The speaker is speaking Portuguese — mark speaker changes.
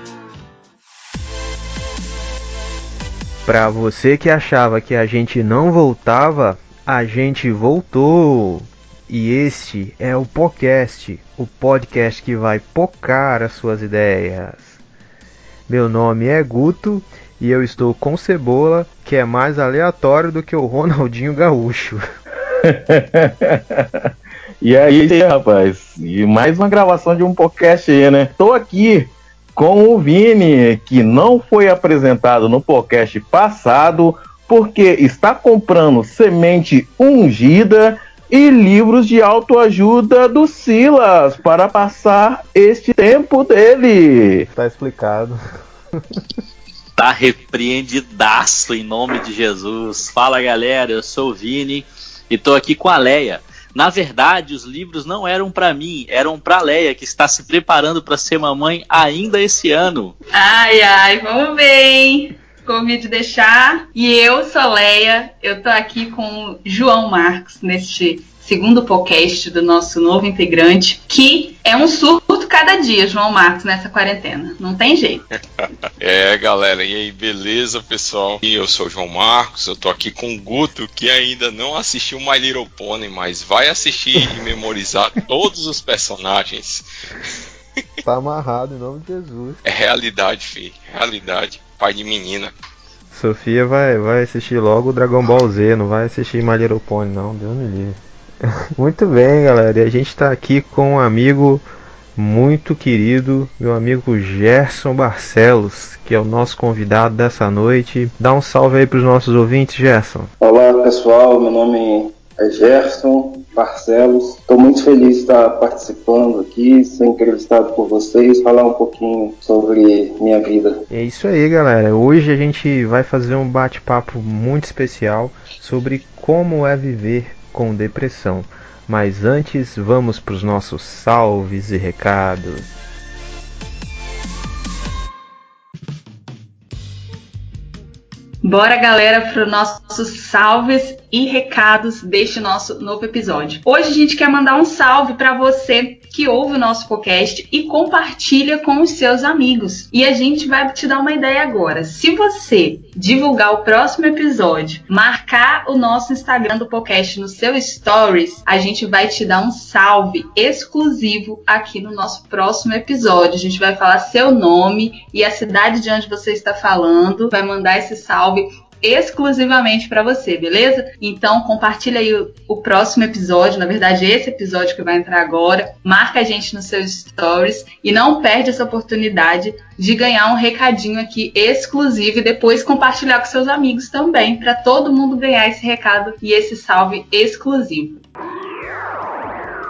Speaker 1: Para você que achava que a gente não voltava, a gente voltou. E este é o podcast, o podcast que vai pocar as suas ideias. Meu nome é Guto e eu estou com Cebola, que é mais aleatório do que o Ronaldinho Gaúcho.
Speaker 2: e aí, rapaz, e mais uma gravação de um podcast aí, né? Tô aqui com o Vini, que não foi apresentado no podcast passado, porque está comprando semente ungida e livros de autoajuda do Silas para passar este tempo dele.
Speaker 1: Tá explicado.
Speaker 3: Tá repreendidaço em nome de Jesus. Fala galera, eu sou o Vini e tô aqui com a Leia. Na verdade, os livros não eram para mim, eram para Leia, que está se preparando para ser mamãe ainda esse ano.
Speaker 4: Ai, ai, vamos bem. Convide deixar. E eu sou Leia, eu tô aqui com o João Marcos neste segundo podcast do nosso novo integrante, que é um surto cada dia, João Marcos, nessa quarentena. Não tem jeito.
Speaker 5: é, galera, e aí, beleza, pessoal? E eu sou o João Marcos, eu tô aqui com o Guto, que ainda não assistiu My Little Pony, mas vai assistir e memorizar todos os personagens.
Speaker 1: Tá amarrado em nome de Jesus.
Speaker 5: É realidade, filho. Realidade. Pai de menina.
Speaker 1: Sofia vai, vai assistir logo o Dragon Ball Z, não vai assistir My Little Pony, não. Deus me livre. Muito bem, galera. E a gente está aqui com um amigo muito querido, meu amigo Gerson Barcelos, que é o nosso convidado dessa noite. Dá um salve aí para os nossos ouvintes, Gerson.
Speaker 6: Olá, pessoal. Meu nome é Gerson Barcelos. Estou muito feliz de estar participando aqui, ser entrevistado por vocês, falar um pouquinho sobre minha vida.
Speaker 1: É isso aí, galera. Hoje a gente vai fazer um bate-papo muito especial sobre como é viver com depressão. Mas antes, vamos para os nossos salves e recados.
Speaker 4: Bora, galera, para os nossos salves e recados deste nosso novo episódio. Hoje a gente quer mandar um salve para você que ouve o nosso podcast e compartilha com os seus amigos. E a gente vai te dar uma ideia agora. Se você divulgar o próximo episódio, marcar o nosso Instagram do podcast no seu stories, a gente vai te dar um salve exclusivo aqui no nosso próximo episódio. A gente vai falar seu nome e a cidade de onde você está falando, vai mandar esse salve exclusivamente para você, beleza? Então compartilha aí o, o, próximo episódio, na verdade esse episódio que vai entrar agora, marca a gente nos seus stories e não perde essa oportunidade de ganhar um recadinho aqui exclusivo e depois compartilhar com seus amigos também, para todo mundo ganhar esse recado e esse salve exclusivo.